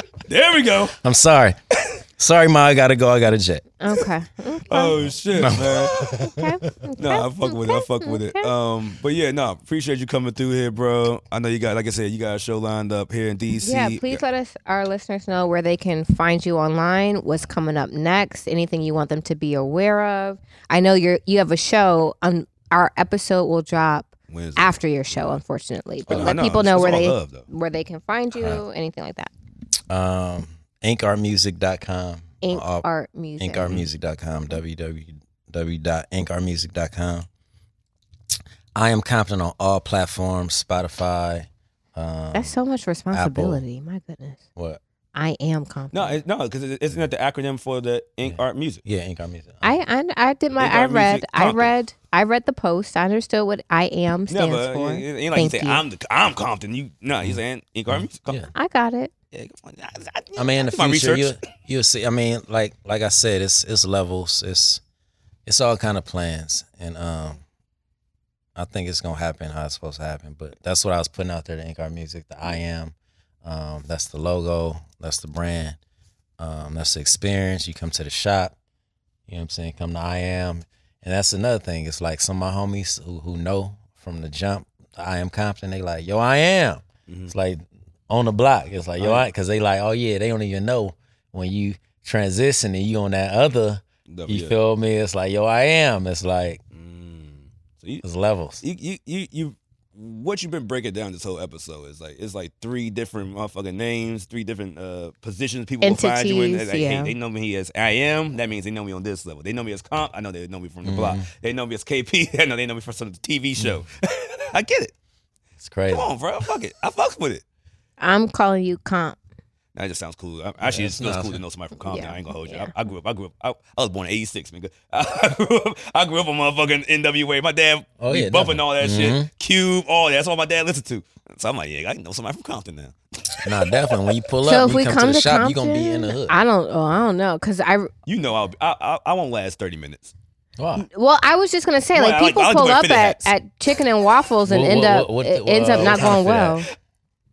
There we go. I'm sorry. Sorry, ma, I gotta go. I got a jet. Okay. Oh shit, man. Okay. No, I fuck with it. I fuck with it. Um, but yeah, no, appreciate you coming through here, bro. I know you got, like I said, you got a show lined up here in DC. Yeah, please let us our listeners know where they can find you online, what's coming up next, anything you want them to be aware of. I know you're you have a show. Um, our episode will drop Wednesday. after your show, unfortunately. But no, let no, people Oh, it's- know where it's all Uh-huh. they love, though. where they can find you, anything like that. Um, inkarmusic.com. Ink Uh, All- art music. inkarmusic.com, www.inkarmusic.com. I am Compton on all platforms, Spotify. Um, That's so much responsibility. My goodness. what? I am confident. No, it, no, because isn't that the acronym for the Ink Art Music? Yeah, Ink Art Music. I, I I did my Ink I art music read I Compton. read I read the post. I understood what I am No, stands but for. it- it ain't like you Thank say I'm the I'm Compton. You no, you saying Ink Art Music? Compton. Yeah. I got it. Yeah, come on. I, I- I mean, in the I did my future, you research. you'll see. I mean, like like I said, it's it's levels. It's it's all kind of plans, and um, I think it's gonna happen how it's supposed to happen. But that's what I was putting out there. The Ink Art Music, the I am. Um, that's the logo. That's the brand. Um, that's the experience. You come to the shop. You know what I'm saying? Come to I am, and that's another thing. It's like some of my homies who who know from the jump. the I am Compton. They like, yo, I am. Mm-hmm. It's like on the block. It's like, yo, I, because they like, oh yeah, they don't even know when you transition and you on that other. No, You Oh, yeah. feel me? It's like, yo, I am. It's like Mm. So you, it's levels. you, you, you, you, what you've been breaking down this whole episode is like it's like three different motherfucking names, three different uh, positions people will find you in. They're Entities, Like, hey, yeah. they know me as I am. That means they know me on this level. They know me as Comp. I know they know me from the block. Mm-hmm. They know me as KP. I know they know me from some TV show. Mm-hmm. I get it. It's crazy. Come on, bro. Fuck it. I fucks with it. I'm calling you comp. That just sounds cool. I, actually, it's, it's nah. cool to know somebody from Compton. Yeah, I ain't gonna hold you. yeah. I, I grew up. I grew up. I, I was born in '86, nigga. I grew up. I grew up on motherfucking NWA. My dad, Oh, be yeah, bumping definitely. all that Mhm. shit. Cube, all that. That's all my dad listened to. So I'm like, yeah, I know somebody from Compton now. nah, definitely. When you pull so up, if you we come, come to the shop, you Compton, gonna be in the hood. I don't. Oh, I don't know. Cause I. You know, I'll, I, I I won't last 30 minutes. Wow. Well, I was just gonna say, Well, like I like- people I like pull wearing up fitted at, hats. at chicken and waffles and What- end what- up what- it what- ends up what not kind going of well.